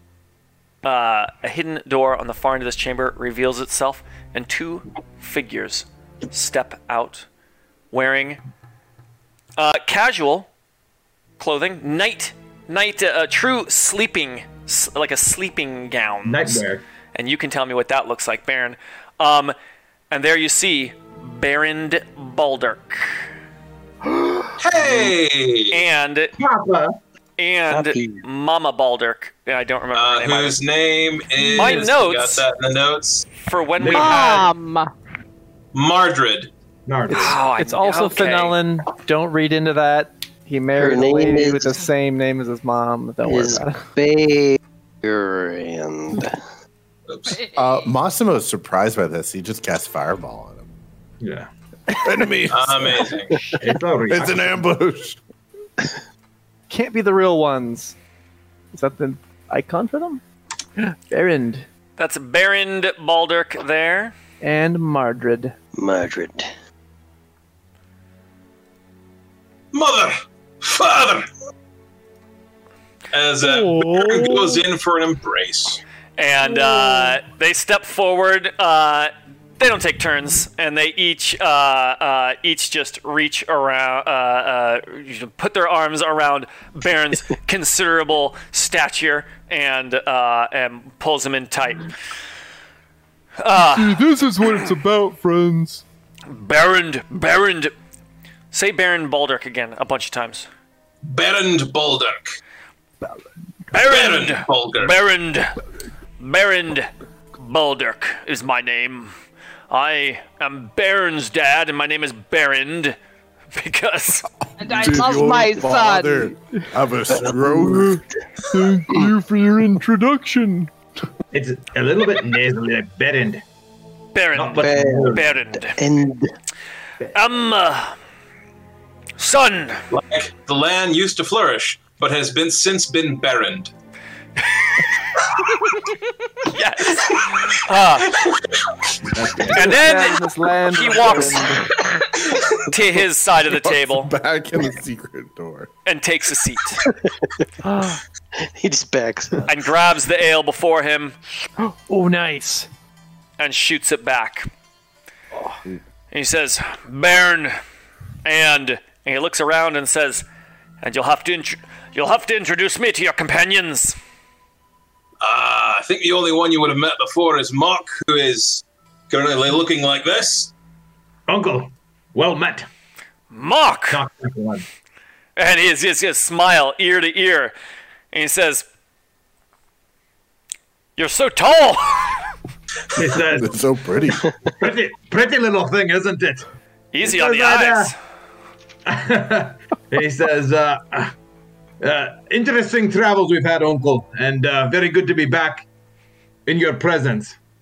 Uh, a hidden door on the far end of this chamber reveals itself, and two figures step out wearing uh, casual clothing, night, night, uh, true sleeping, like a sleeping gown. Nightmare. And you can tell me what that looks like, Baron. Um, and there you see Baron Baldirk. Hey! and Papa. and Happy. Mama Baldirk. Yeah, I don't remember Uh, name whose name is. My notes. Got that in the notes. For when we had. Um, Mardred. Nard. Oh, I- It's also okay. Fenelon. Don't read into that. He married a lady is- with the same name as his mom. Don't worry Is about it. Baron. Oops. Uh, Massimo's surprised by this. He just cast fireball on him. Yeah. Enemy. Amazing. It's, an ambush. Can't be the real ones. Is that the icon for them? Baron That's Baron Baldirk there. and Mardred. Mardred. Mother! Father! As uh, Baron goes in for an embrace. And uh, they step forward. Uh, they don't take turns, and they each uh, uh, each just reach around, uh, uh, put their arms around Baron's considerable stature, and uh, and pulls him in tight. See, this is what it's about, friends. Baron, Baron, say Baron Baldirk again a bunch of times. Baron Baldirk. Baron, Baron Baldirk. Baron, Baron Baldark is my name. I am Baron's dad, and my name is Baron because and I Did love your my son. father have a stroke? Thank you for your introduction. It's a little bit nasally, like Berend. Baron, Not but Baron. Baron, And um, uh, son. Like the land used to flourish, but has been since been barrened. Yes. Uh, and then this land he walks to his side of the table Back in the secret door. and takes a seat he just backs up. and grabs the ale before him Oh, nice. and shoots it back. And he says, Baron, and, and he looks around and says, and you'll have to int- you'll have to introduce me to your companions. Uh, I think the only one you would have met before is Mark, who is currently looking like this. Uncle, well met. Mark! And he is his, his smile ear to ear, and he says, "You're so tall." He says, It's so pretty. pretty, pretty little thing, isn't it? Easy on the Because eyes. he says, uh, uh, interesting travels we've had, Uncle, and uh, very good to be back in your presence.